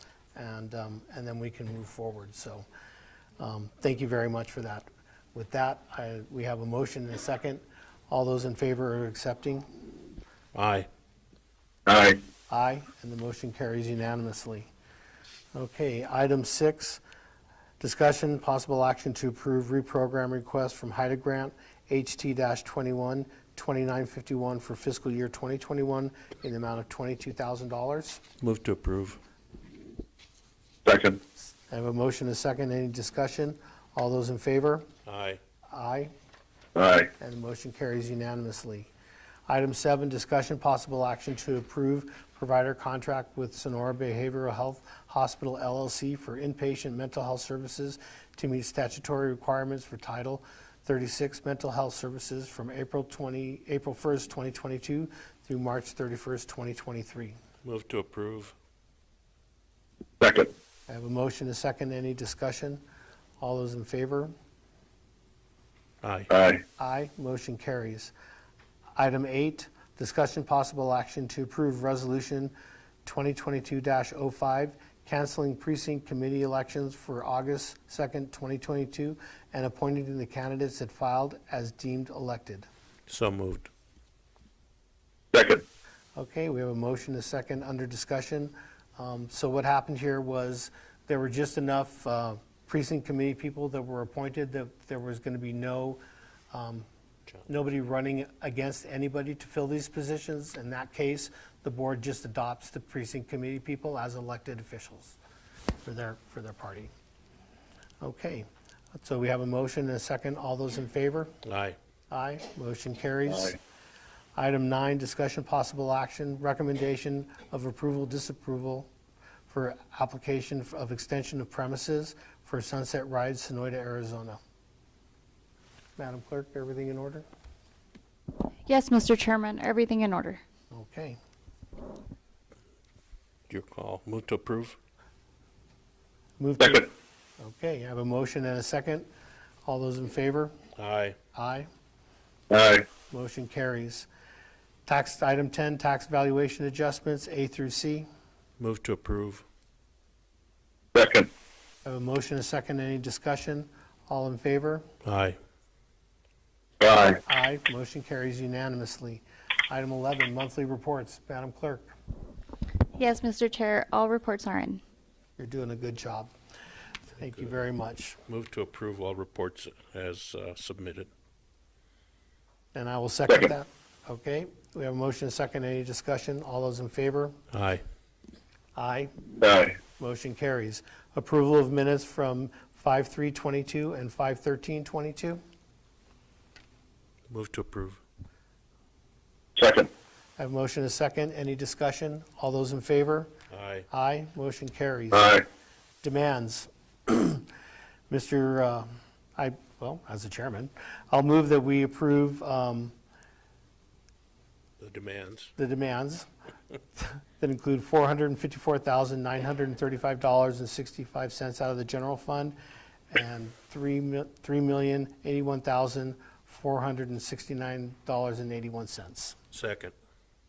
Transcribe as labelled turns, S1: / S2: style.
S1: and, um, and then we can move forward. So um, thank you very much for that. With that, I- we have a motion and a second. All those in favor of accepting?
S2: Aye.
S3: Aye.
S1: Aye, and the motion carries unanimously. Okay, item six, discussion, possible action to approve reprogram request from HIDA Grant, HT-21, 2951 for fiscal year 2021 in the amount of $22,000.
S2: Move to approve.
S3: Second.
S1: I have a motion, and a second, any discussion? All those in favor?
S2: Aye.
S1: Aye.
S3: Aye.
S1: And the motion carries unanimously. Item seven, discussion, possible action to approve provider contract with Sonora Behavioral Health Hospital LLC for inpatient mental health services to meet statutory requirements for Title 36 Mental Health Services from April 20, April 1st, 2022 through March 31st, 2023.
S2: Move to approve.
S3: Second.
S1: I have a motion, a second, any discussion? All those in favor?
S2: Aye.
S3: Aye.
S1: Aye, motion carries. Item eight, discussion possible action to approve Resolution 2022-05, canceling precinct committee elections for August 2nd, 2022, and appointing the candidates that filed as deemed elected.
S2: So moved.
S3: Second.
S1: Okay, we have a motion, a second, under discussion. Um, So what happened here was, there were just enough uh, precinct committee people that were appointed that there was going to be no, um, nobody running against anybody to fill these positions. In that case, the board just adopts the precinct committee people as elected officials for their, for their party. Okay, so we have a motion and a second. All those in favor?
S2: Aye.
S1: Aye, motion carries.
S3: Aye.
S1: Item nine, discussion possible action, recommendation of approval, disapproval for application of extension of premises for Sunset Ride, Sonoyta, Arizona. Madam Clerk, everything in order?
S4: Yes, Mr. Chairman, everything in order.
S1: Okay,
S2: Your call. Move to approve.
S1: move to,
S3: Second.
S1: okay, I have a motion and a second. All those in favor?
S2: Aye.
S1: Aye.
S3: Aye.
S1: Motion carries. Tax, item 10, tax valuation adjustments, A through C.
S2: Move to approve.
S3: Second.
S1: I have a motion, a second, any discussion? All in favor?
S2: Aye.
S3: Aye.
S1: Aye, motion carries unanimously. Item 11, monthly reports. Madam Clerk,
S4: Yes, Mr. Chair, all reports are in.
S1: you're doing a good job. Thank you very much.
S2: Move to approve all reports as uh, submitted.
S1: And I will second
S3: Second.
S1: that. Okay, we have a motion, a second, any discussion? All those in favor?
S2: Aye.
S1: Aye,
S3: Aye.
S1: motion carries. Approval of minutes from 5/3/22 and 5/13/22.
S2: Move to approve.
S3: Second.
S1: I have a motion, a second, any discussion? All those in favor?
S2: Aye.
S1: Aye, motion carries.
S3: Aye.
S1: demands. Mr., uh, I, well, as the chairman, I'll move that we approve um,
S2: The demands.
S1: the demands that include $454,935.65 out of the general fund and three mi- $3,081,469.81.
S2: Second.